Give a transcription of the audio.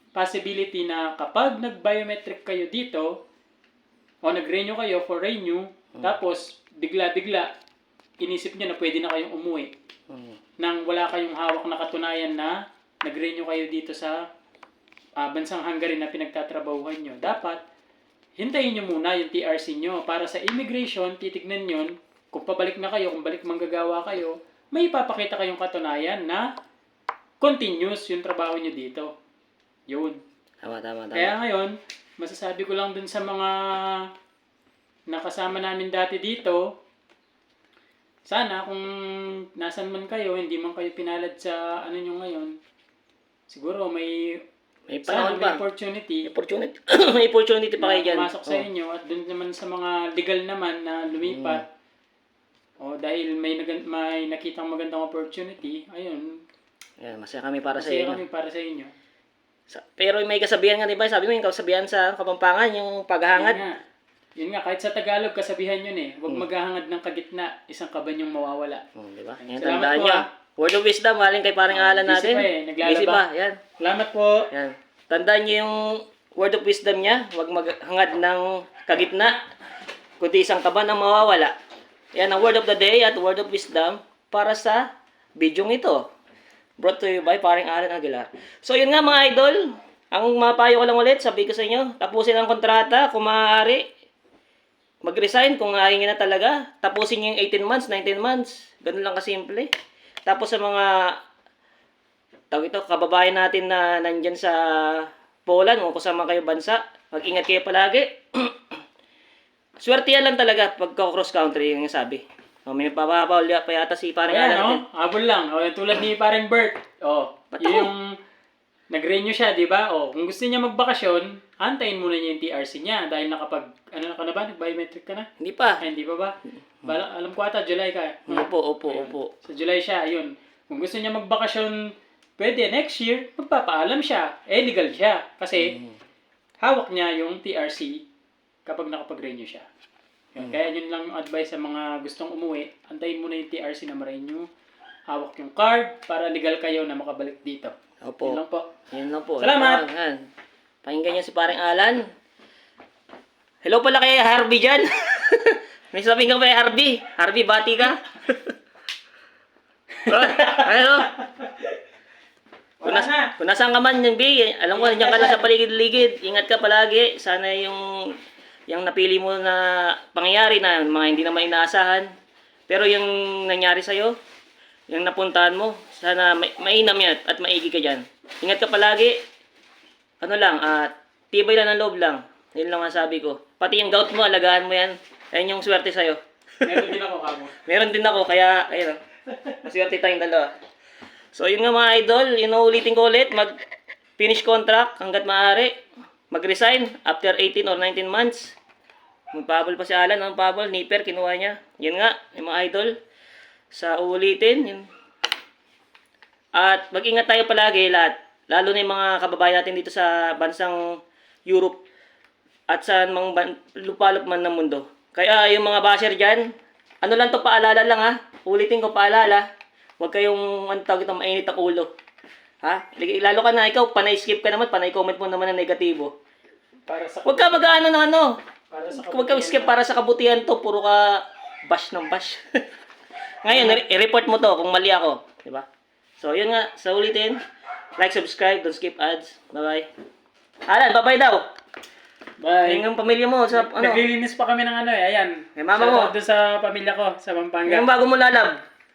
possibility na kapag nag-biometric kayo dito, o nag-renew kayo for renew, tapos bigla-bigla, inisip nyo na pwede na kayong umuwi Mm. nang wala kayong hawak na katunayan na nag-renew kayo dito sa ah, bansang Hungary na pinagtatrabahuhan nyo. Dapat, hintayin nyo muna yung TRC nyo. Para sa immigration, titignan yun, kung pabalik na kayo, kung balik manggagawa kayo, may ipapakita kayong katunayan na continuous yung trabaho nyo dito. Yun. Tama, tama, tama. Kaya ngayon, masasabi ko lang dun sa mga nakasama namin dati dito, sana kung nasan man kayo, hindi man kayo pinalad sa ano nyo ngayon, siguro may, may sana panahon may pa. opportunity May opportunity. may opportunity pa kayo dyan. pumasok sa Oh. inyo at dun naman sa mga legal naman na lumipat, Mm. o dahil may, nag- may nakitang magandang opportunity, ayun, Yan, masaya kami para sa masaya inyo. kami para sa inyo. Sa- pero may kasabihan nga, di ba? Sabi mo yung kasabihan sa Kapampangan, yung Yun paghahangad. nga. Yun nga, kahit sa Tagalog, kasabihan yun eh. Huwag maghahangad ng kagitna, isang kaban yung mawawala. Oh, di ba? Yan, Salamat tandaan po, nyo. ah. Word of wisdom, galing kay parang Ah, alan busy natin. pa eh, naglalaba. Busy pa, yan. Salamat po. Yan. Tandaan nyo yung word of wisdom niya. Huwag maghangad ng kagitna, kundi isang kaban ang mawawala. Yan ang word of the day at word of wisdom para sa bidyong ito. Brought to you by paring Alan Aguilar. So yun nga mga idol, ang mapayo ko lang ulit, sabi ko sa inyo, tapusin ang kontrata kung maaari. Mag-resign kung ayaw na talaga. Tapusin nyo yung 18 months, 19 months. Ganun lang kasimple. Tapos sa mga tawag ito, kababayan natin na nandyan sa Poland o man kayo bansa, mag-ingat kayo palagi. Swerte yan lang talaga pagka cross country yung sabi. O, may papapawal pa yata si parang Ayan, Alan. no? Habol lang. O, yung tulad ni parang Bert. O, Ba't yung nag-renew siya, di ba? O, kung gusto niya magbakasyon, antayin muna niya yung TRC niya dahil nakapag, ano na ka na ba? Nag-biometric ka na? Hindi pa. Ay, hindi pa ba? Bala, alam ko ata, July ka. Opo, opo, opo. Sa July siya, yun. Kung gusto niya magbakasyon, pwede next year, magpapaalam siya. Eh, legal siya. Kasi, hawak niya yung TRC kapag nakapag-renew siya. Yun. Kaya yun lang yung advice sa mga gustong umuwi. Antayin mo na yung TRC na ma-renew. Hawak yung card para legal kayo na makabalik dito. Yun Opo. lang po. Yun lang po. Salamat. Yan. Pakinggan niyo si parang Alan. Hello pala kay Harvey dyan. May sabihin ka ba kay Harvey? Harvey, bati ka? ano? Kung, nas, na. kung nasaan ka man yung B, alam ko, nandiyan ka lang sa paligid-ligid. Ingat ka palagi. Sana yung yung napili mo na pangyayari na mga hindi naman inaasahan. Pero yung nangyari sa'yo, yung napuntahan mo, sana may, mainam yan at maigi ka dyan. Ingat ka palagi. Ano lang, at tibay lang ng loob lang. Yun lang ang sabi ko. Pati yung gout mo, alagaan mo yan. Ayun yung swerte sa'yo. Meron din ako kamo. Meron din ako, kaya, ayun, maswerte tayong dalawa. So, yun nga mga idol, inuulitin ko ulit, mag-finish contract hanggat maaari. Mag-resign after 18 or 19 months. Magpabol pa si Alan, ang pabol, nipper, kinuha niya. Yun nga, yung mga idol. Sa uulitin, yun. At mag-ingat tayo palagi lahat. Lalo na yung mga kababayan natin dito sa bansang Europe at sa mga lupalop man ng mundo. Kaya yung mga basher dyan, ano lang to paalala lang ha. Ulitin ko paalala. Huwag kayong ang tawag ito, mainit ang ulo. Ha? Lalo ka na, ikaw, panay-skip ka naman, panay-comment mo naman ng negatibo. Para sa Huwag ka mag-ano ng ano. para sa Huwag ka skip para sa kabutihan to. Puro ka bash ng bash. Ngayon, i-report mo to kung mali ako. Di ba? So, yun nga. Sa ulitin, like, subscribe, don't skip ads. Bye-bye. Alan, bye-bye daw. Bye. Yung pamilya mo sa ano. Naglilinis pa kami ng ano eh. Ayan. Kay mama mo. Shoutout doon sa pamilya ko sa Pampanga. Yung bago mo lalab.